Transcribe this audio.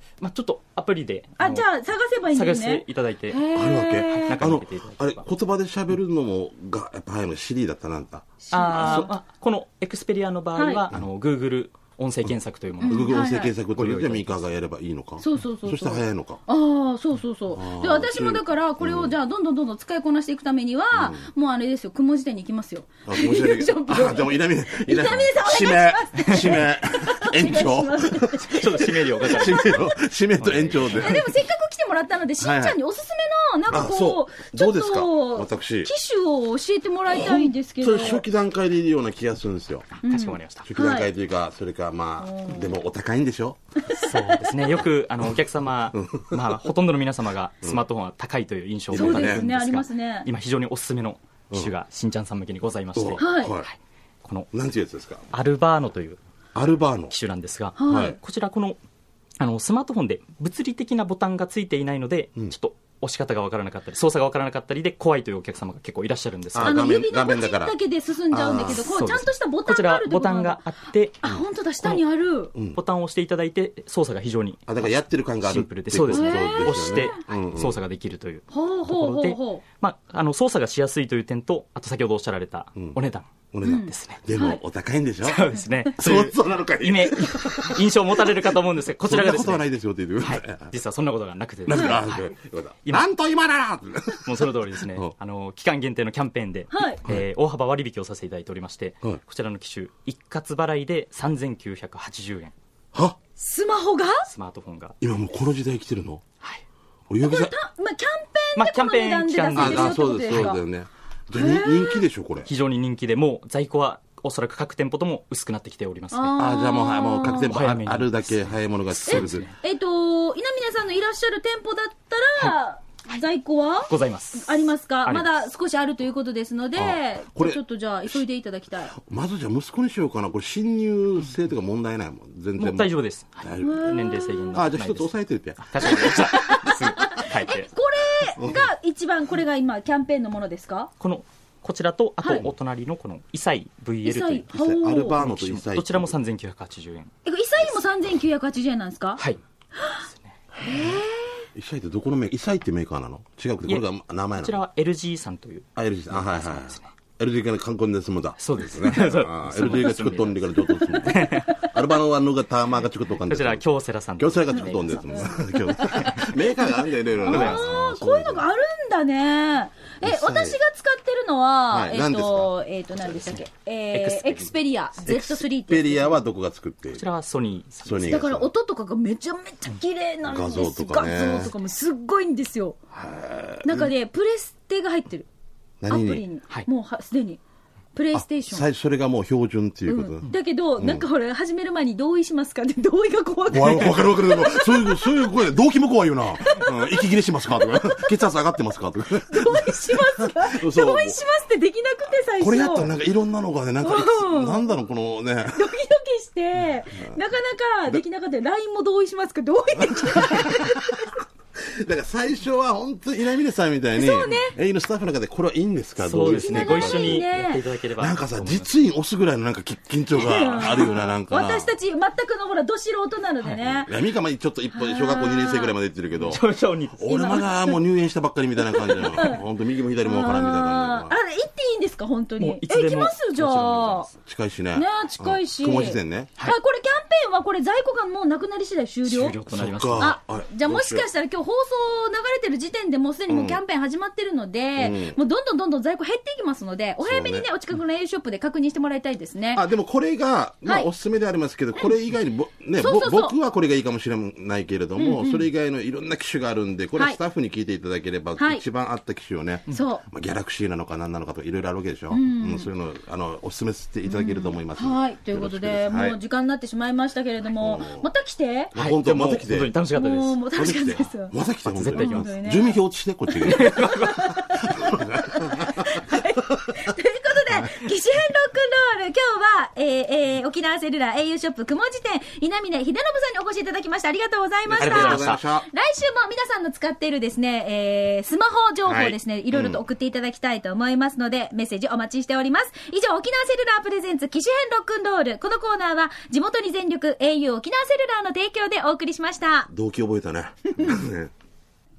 まあ、ちょっとアプリであ、のじゃあ探せばいいんだ探よしてね。いただいてへーあるわけへーあの中に入れていただければあれ言葉で喋るのもがやっぱ早いのシリだったなんだあーまあこのエクスペリアの場合は、はいあの Google 音声検索というもの、うん Google 音声はいはい検索をるじゃあミーカーがやればいいのかそうそうそうそうそしたら早いのかああ、そうそうそあーう。で、私もだから、これをじゃあ、どんどんどんどん使いこなしていくためには、もうあれですよ、くも字典に行きますよ。あ、申し訳ない ショップあ、じゃあもう稲見、稲見稲見指名、指名、延長お。願いしますちょっと締め料が指名を、指名と延長で。えでも、せっかく来てもらったので、しんちゃんにおすすめの、なんかあこ、そううちょっどうですかと、私機種を教えてもらいたいんですけそど。れ初期段階でいるような気がするんですよ。かしこまりました、初期段階というか、それかまあ、でもお高いんでしょそうですねよくあのお客様、まあ、ほとんどの皆様がスマートフォンは高いという印象をそう持たれでてるすんね、であすりがますね。今非常におすすめの機種がしんちゃんさん向けにございまして、おはいこのなんていうやつですかアルバーノというアルバーノ機。種なんですが、はいはいこちらこのあのスマートフォンで物理的なボタンがついていないので、ちょっと押し方がわからなかったり操作がわからなかったりで怖いというお客様が結構いらっしゃるんですがああの画面指の画ポチ面だッからだけで進んじゃうんだけど、こそううちでゃすんとしたボこタちンがあらるってボことタなンんがだ。あって、あ、本当だ、下にある。ボタンを押していただいて操作が非常にあ、だからやってる感がある。シンプルでそうですね、へー押してうんうん操作ができるというほうほとうころほで、うほまあ、あの操作がしやすいという点とあと先ほどおっしゃられたんお値段お値段ですね、でもお高いんでしょそうですねそう、そうなのかいイメ印象を持たれるかと思うんですがこちらがでそんなこすとはなねいですよって言ってくはいださい、実はそんなことがなくてで なすんねか、あはいよかった今なんと今 だもうその通りですねうん、あの期間限定のキャンペーンで、はいえー大幅割引をさせていただいておりまして、はいこちらの機種、一括払いで3980円、はう。スマホがスマートフォンが、今もうこの時代来てるのはい俺、よきさん、たまあ、キャンまあ、ペキーャンンでペこの値ーン期間段で出せ限る定よってことですすああ、そうで、そうかだよね。じゃあに人気でしょ、これ。非常に人気で、もう在庫はおそらく各店舗とも薄くなってきておりますね。ああーじゃあもうはい、もう各店舗早あめにあるだけ早いものがそうです。えっと、稲峰さんのいらっしゃる店舗だったら、在庫はございます。ありますかありまますだ少しあるということですのであ、これちょっとじゃあ、急いでいただきたい。まずじゃあ息子にしようかな。これ侵入性とか問題ないもん。全も然。う大丈夫です。は大い丈夫。年齢制限があなあ、いじでゃあす。一つ押さえておいて。確かに。 すぐ書いて。これが一番、これが今、キャンペーンのものですかこの、こちらと、あはいとお隣のこの、イサイ VL というイサイアルバーノと機イサ種。イ。どちらも3980円。え、イサイも3980円なんですかはい。イサイってどこのメーカーイサイってメーカーなの違うけど、これが名前こちらなのは LG さんという。あ、LG さん。あ、はいはいはいそうですね。 LG から観光で済むだ。そうですね。 そうあそう LG が作っとんでから上等する。 アルバノはのがターマーが作っとかんでこすちもん。ら、京セラさん行と政が作っとんですもん。京セラ メーカーがあんだよね、いろいろね。あーこういうのがあるんだね。え、実際私が使ってるのはは、いえっと、えっと、何でしたっけえー、エエククススペペリア Z3 っペてリやアはどこが作っていこちるらはソニーさんソニーつ。がだから音とかがめちゃめちゃ綺麗なんです画像とかね画像とかもすっごいんですよ。中でプレステが入ってる。アプ何リににはい。もうはすでに。プレイステーションあ最初それがもう標準っていうこと、うんだけど、なんかほら、始める前に同意しますかって、同意が怖くて。わわかるわかる。でもそういう、そういう声で、動機も怖いよな。うん、息切れしますかと か、血圧上がってま すかとか。同意しますかそう同意しますってできなくて、最初。これやったらなんかいろんなのがね、なんか、うんなんだろう、このね。ドキドキして、なかなかできなかった。LINE も同意しますか同意できない。だから最初は本当稲峰さんみたいに、そうね営業のスタッフの中でこれはいいんですかそうですね。どごういう一緒にやっていただければ。なんかさ、実印押すぐらいのなんかき緊張があるよな、なんかな。私たち、全くのほら、ど素人なのでね。いや、みかまにちょっと一歩、小学校2年生ぐらいまで行ってる けど、 徐々に。俺まだもう入園したばっかりみたいな感じ だよ。本当右も左もわからんみたいなあー感じだよあれ、行っていいんですか本当もうに。え、いつでも行きますよ、じゃもちろあ。近んでございまいしね。ね近いし。雲自然ね。はい、これキャンペーンは、これ在庫がもうなくなり次第終了終了となりましそたっ。ああ、じゃあもしかしたら今日放送流れてる時点でもうすでにもうキャンペーン始まってるので、もうどんどんどんどん在庫減っていきますので、お早めにね、そうねお近くの A ショップで確認してもらいたいですね。あ、でもこれが、まはあいおすすめでありますけど、これ以外にぼ、ね、そうそうそぼう僕はこれがいいかもしれないけれども、それ以外のいろんな機種があるんで、こはれいスタッフに聞いていただければは、い一番合った機種をね、そまあギャラクシーなのか何なのかとかいろいろあるわけでしょ。うんそういうの、あの、おすすめしていただけると思います。う。はい。ということで、よろしくすもう時間になってしまいましたけれどもはい、また来て。はいはい本当でもまた来て本当に楽しかったですもう、。もう楽しかったですよ。また来た絶対行き本ます当にね住民票落ちて、こ っちに。ということで、機種編ロックンロール、今日は、えーえー沖縄セルラー au ショップ雲地店、稲峰秀信さんにお越しいただきました。ありがとうございまあしりがとうたござ。いました。来週も皆さんの使っているですね、えー、スマホ情報をですね、はいい、ろいろと送っていただきたいと思いますので、メッセージお待ちしております。以上、沖縄セルラープレゼンツ機種編ロックンロール。このコーナーは、地元に全力 au 沖縄セルラーの提供でお送りしました。動機覚えたね。